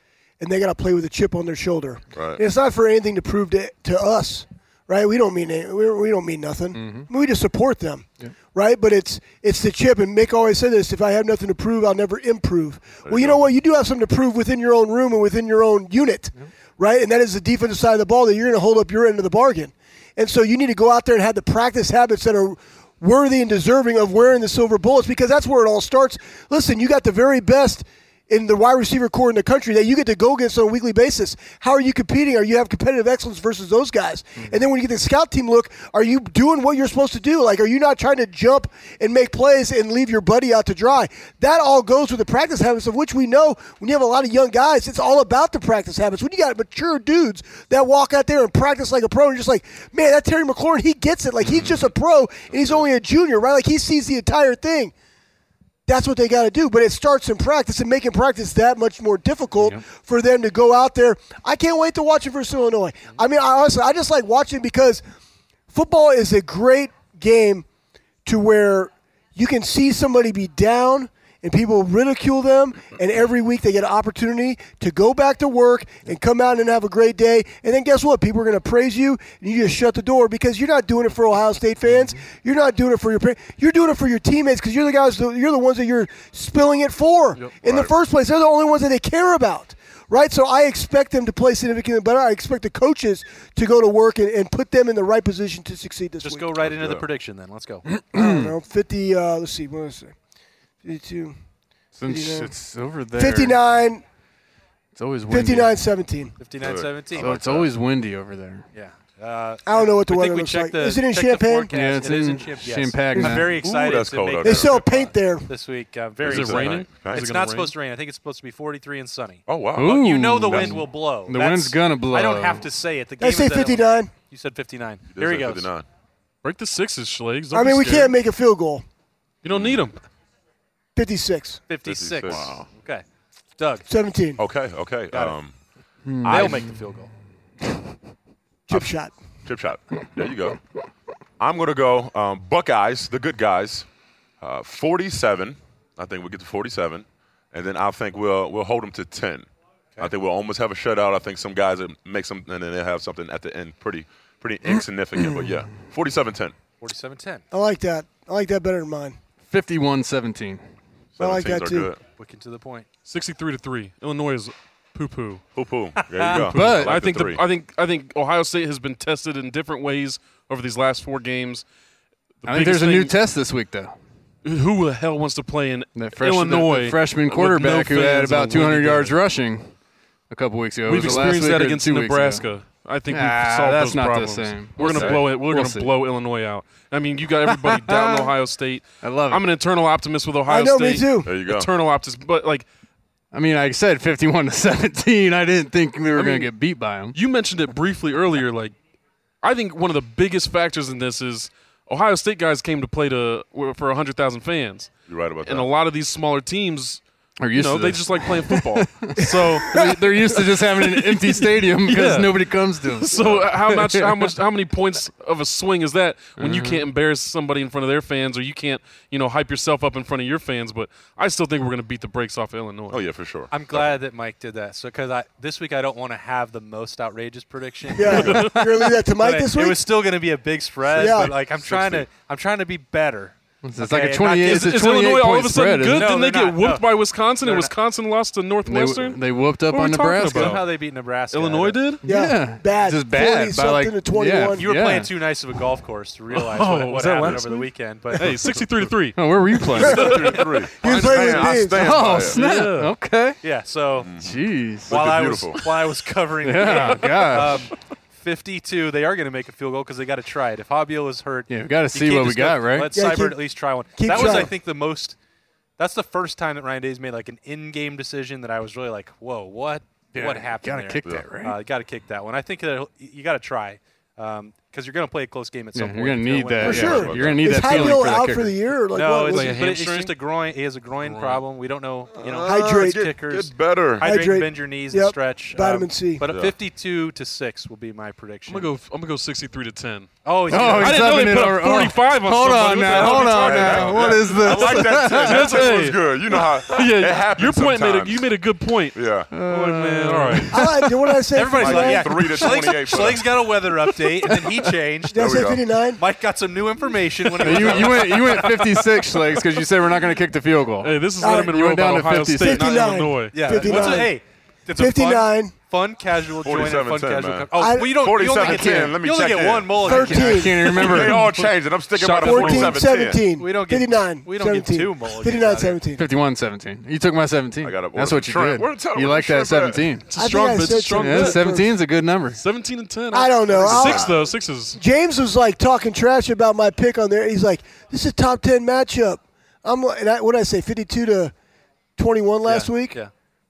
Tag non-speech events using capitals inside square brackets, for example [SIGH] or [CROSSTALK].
and they got to play with a chip on their shoulder. Right. And it's not for anything to prove to, to us, right? We don't mean any- we, we don't mean nothing. Mm-hmm. I mean, we just support them, right? But it's it's the chip. And Mick always said this: if I have nothing to prove, I'll never improve. Well, you know what? You do have something to prove within your own room and within your own unit, right? And that is the defensive side of the ball that you're going to hold up your end of the bargain. And so you need to go out there and have the practice habits that are worthy and deserving of wearing the silver bullets because that's where it all starts. Listen, you got the very best in the wide receiver core in the country that you get to go against on a weekly basis. How are you competing? Are you have competitive excellence versus those guys? Mm-hmm. And then when you get the scout team look, are you doing what you're supposed to do? Like, are you not trying to jump and make plays and leave your buddy out to dry? That all goes with the practice habits, of which we know when you have a lot of young guys, it's all about the practice habits. When you got mature dudes that walk out there and practice like a pro, and just like, man, that Terry McLaurin, he gets it. Like he's just a pro and he's only a junior, right? Like he sees the entire thing that's what they got to do. But it starts in practice and making practice that much more difficult for them to go out there. I can't wait to watch it versus Illinois. I mean, I, honestly, I just like watching because football is a great game to where you can see somebody be down and people ridicule them and every week they get an opportunity to go back to work and come out and have a great day. And then guess what? People are going to praise you and you just shut the door because you're not doing it for ohio state fans. You're not doing it for your pa- you're doing it for your teammates because you're the guys you're the ones that you're spilling it for in the first place. They're the only ones that they care about right? So i expect them to play significantly better. I expect the coaches to go to work and, and put them in the right position to succeed this Just week. Just go right into the prediction then. Let's go. I don't know, 50, uh, let's see, what is it? 52, Since 59. it's over there, 59, It's always windy. 59, 17. 59 17. So it's always windy over there. Yeah. Uh, I don't know what the we weather think we looks like. The, Is it in checked the Champaign? Yeah, it's It is in Champ- yes. Champaign. I'm very excited that's to cold make They sell paint there. this week. Uh, very Is it excited. raining? Nice. It's it not gonna supposed to rain. I think it's supposed to be 43 and sunny. Oh wow. Ooh. you know the wind will blow. the That's- wind's gonna blow. I don't have to say it. The Did I say 59? You said 59. Did Here he say goes. 59. Break the sixes, Schlegs. I mean, we can't make a field goal. You don't need them. 56. 56. Wow. Okay. Doug. 17. Okay, okay. Got um, hmm. They'll make the field goal. Chip shot. Chip shot. There you go. I'm going to go um, Buckeyes, the good guys, uh, 47. I think we'll get to 47. And then I think we'll, we'll hold them to 10. Okay. I think we'll almost have a shutout. I think some guys make some, and then they'll have something at the end pretty, pretty insignificant. but yeah, 47 10. 47 10. I like that. I like that better than mine. 51 17. Well, I got that too. Quick to the point. 63 to 3. Illinois is poo poo. Poo poo. There you [LAUGHS] go. but like I think the the, I think I think Ohio State has been tested in different ways over these last four games. The I think there's a new test this week though. Who the hell wants to play in fresh, Illinois? freshman quarterback no who had about 200 yards rushing a couple weeks ago. We've experienced that against Nebraska. Ago. Nebraska. I think we've solved that's those not the problems. same. We're We'll gonna see. blow it. We're We'll gonna see. blow Illinois out. I mean, you got everybody down [LAUGHS] Ohio State. I love it. I'm an eternal optimist with Ohio I know, State. me too. There you go. Eternal optimist, but like I mean, I said 51 to 17. I didn't think we were I going to get beat by them. you mentioned it briefly earlier. Like, I think one of the biggest factors in this is Ohio State guys came to play to for 100,000 fans, You're right about that. and a lot of these smaller teams, Are you used know, to they this. just like playing football. [LAUGHS] so, They- they're used to just having an empty [LAUGHS] stadium because Yeah. nobody comes to them. so how much, [LAUGHS] how much, how many points of a swing is that when Mm-hmm. you can't embarrass somebody in front of their fans, or you can't, you know, hype yourself up in front of your fans? But I still think we're going to beat the brakes off Illinois. oh yeah, for sure. I'm glad that Mike did that. So, because I this week I don't want to have the most outrageous prediction. Yeah, you're gonna leave that to Mike But this week. it was still going to be a big spread. Yeah. But like I'm trying to, I'm trying to be better. It's Okay, like a not 28. get- It's a Is Illinois all of a sudden spread, good? isn't? No, Didn't they get not. whooped No. by Wisconsin and They're not. Wisconsin lost to Northwestern? they whooped up What on Nebraska. about? Somehow they beat Nebraska. Illinois did? yeah, Yeah. bad. Just bad by, like- to 21. yeah. You were Yeah. playing too nice of a golf course to realize Oh, what, was what happened last over the weekend. But Hey, 63 to 3. [LAUGHS] Oh, where were you playing? Three. [LAUGHS] He was playing with I stand oh, snap. Okay. yeah, so Jeez. while I was while I was covering, Yeah, gosh. Um, um, 52, they are going to make a field goal because they got to try it. If Haubeil is hurt, Yeah, we gotta see what we just go- got, right? Let Yeah, Cyber at least try one. keep That was, I think, the most. That's the first time that Ryan Days made like an in-game decision that I was really like, "Whoa, what? what happened?" Gotta kick that, right? Uh, got to kick that one. I think that you got to try because you're going to play a close game at Yeah, some point. you're gonna need that. For yeah. sure. You're gonna need Is that feeling Haubeil for out kicker. for the year? Or like No, what it's, was like a but it's just a groin. He has a groin problem. We don't know. You know, Hydrate. Get, kickers. get better. hydrate, Hydrate. bend your knees and stretch. Vitamin Um, C. But a Yeah. 52 to six will be my prediction. I'm going to go I'm gonna go 63 to 10. Oh, he's Oh, gonna- he's I didn't know upping they put over- up 45 on Hold somebody. on now. Hold on now. about? What is I this? like that. Too. That was good. You know how [LAUGHS] Yeah, it happens your point made a, you made a good point. Yeah. Oh, man, all right. [LAUGHS] What did I say? Everybody's Like like, yeah. three to Schleg's- 28 for Schleg's got a weather update, and then he [LAUGHS] changed. Did I There we say go. 59? Mike got some new information when he you, was you went you went 56 legs because you said we're not going to kick the field goal. Hey, this is All right, Lettermen you Row went down to Ohio 50. State, not 59. Illinois. Yeah. 59. What's a, hey, it's a 59. Fun, fun casual joint. and 47-10, casual. man. com- oh, I- well, you don't. You only 47-10, get, let me you only check get in. one mulligan. 13. I can't even remember. [LAUGHS] They all changed it. I'm sticking by the 14, 47 17. We don't get- 59. we don't get 17. two mulligans 59, 17. 51 17. You took my 17. I gotta order That's what you shrimp. did. Where the hell- You like that 17. It's a I think strong I bit. A strong Yeah, bit. 17 is a good number. 17 and 10. I don't know. Six, though. Six is. James was like talking trash about my pick on there. He's like, "This is a top ten matchup." I'm like- and I, what did I say, 52 to 21 last Yeah, week, Yeah.